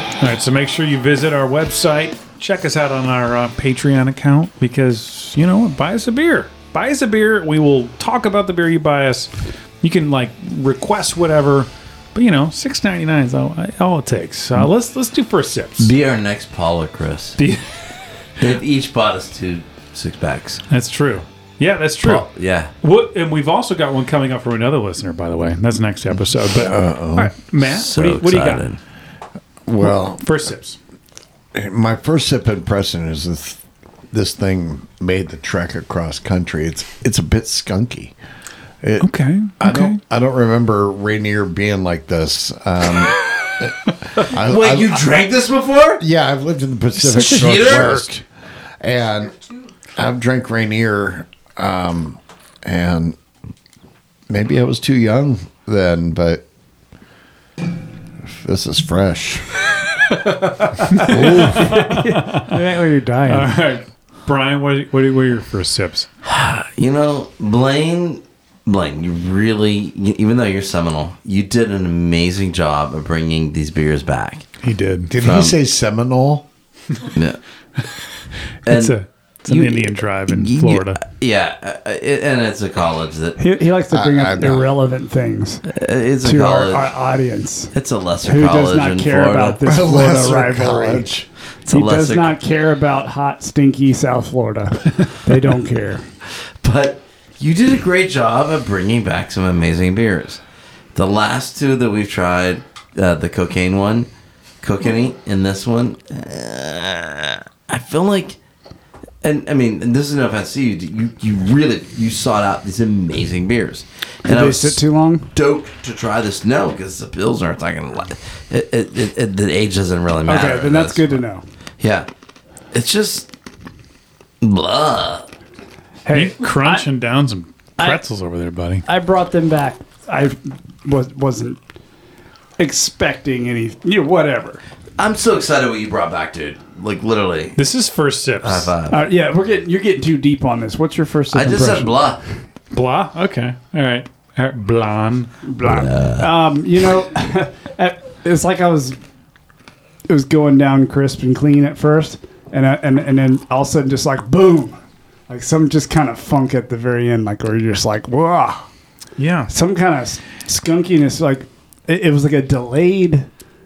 All right, so make sure you visit our website. Check us out on our uh, Patreon account because you know what? Buy us a beer. Buy us a beer. We will talk about the beer you buy us. You can like request whatever, but you know, six ninety nine is all, all it takes. Uh, let's let's do first sips. Be our next Paul or Chris. Be- They've each bought us two six packs. That's true. Yeah, that's true. Paul, yeah. What, and we've also got one coming up from another listener, by the way. That's next episode. But all right, Matt, So what, do you, what do you got? excited. Well, First sips. my first sip impression is this. This thing made the trek across country. It's it's a bit skunky. It- Okay. I don't I don't remember Rainier being like this. Um, I- Wait, I- you drank this before? Yeah, I've lived in the Pacific Cheater. Northwest, and I've drank Rainier, um, and maybe I was too young then, but this is fresh. when you're dying. All right, Brian, what what were your first sips? You know, Blaine, Blaine, you really, you- even though you're Seminole, you did an amazing job of bringing these beers back. He did. Did he say Seminole? Yeah. It's And a it's an you- Indian tribe in you- Florida. Yeah, uh, it, and it's a college that uh, He, he likes to bring I- I up know. irrelevant things it's a to our, college. our audience it's a lesser who college does not in care Florida. about this Florida Lesser rivalry. college. It's a He does lesser- not care about hot, stinky South Florida. they don't care. but you did a great job of bringing back some amazing beers. The last two that we've tried, uh, the cocaine one, cocaine, and this one, uh, I feel like, and I mean, and this is no offense to you, you, you really you sought out these amazing beers. And Did I they was sit too long? stoked to try this. No, because the pills aren't talking. It, it, it, it, the age doesn't really matter. Okay, then in that's this. good to know. Yeah, it's just blah. Hey, You crunching down some pretzels over there, buddy. I brought them back. I was, wasn't expecting any. Yeah, whatever. I'm so excited what you brought back, dude. Like literally. This is first sips. High five. Uh, yeah, we're getting you're getting too deep on this. What's your first I just said impression? blah. Blah. Okay. All right. All right. Blonde. Um, you know, at- it's like I was, it was going down crisp and clean at first, and I, and and then all of a sudden, just like boom, like some just kind of funk at the very end, like where you're just like whoa, Yeah. some kind of skunkiness. Like it, it was like a delayed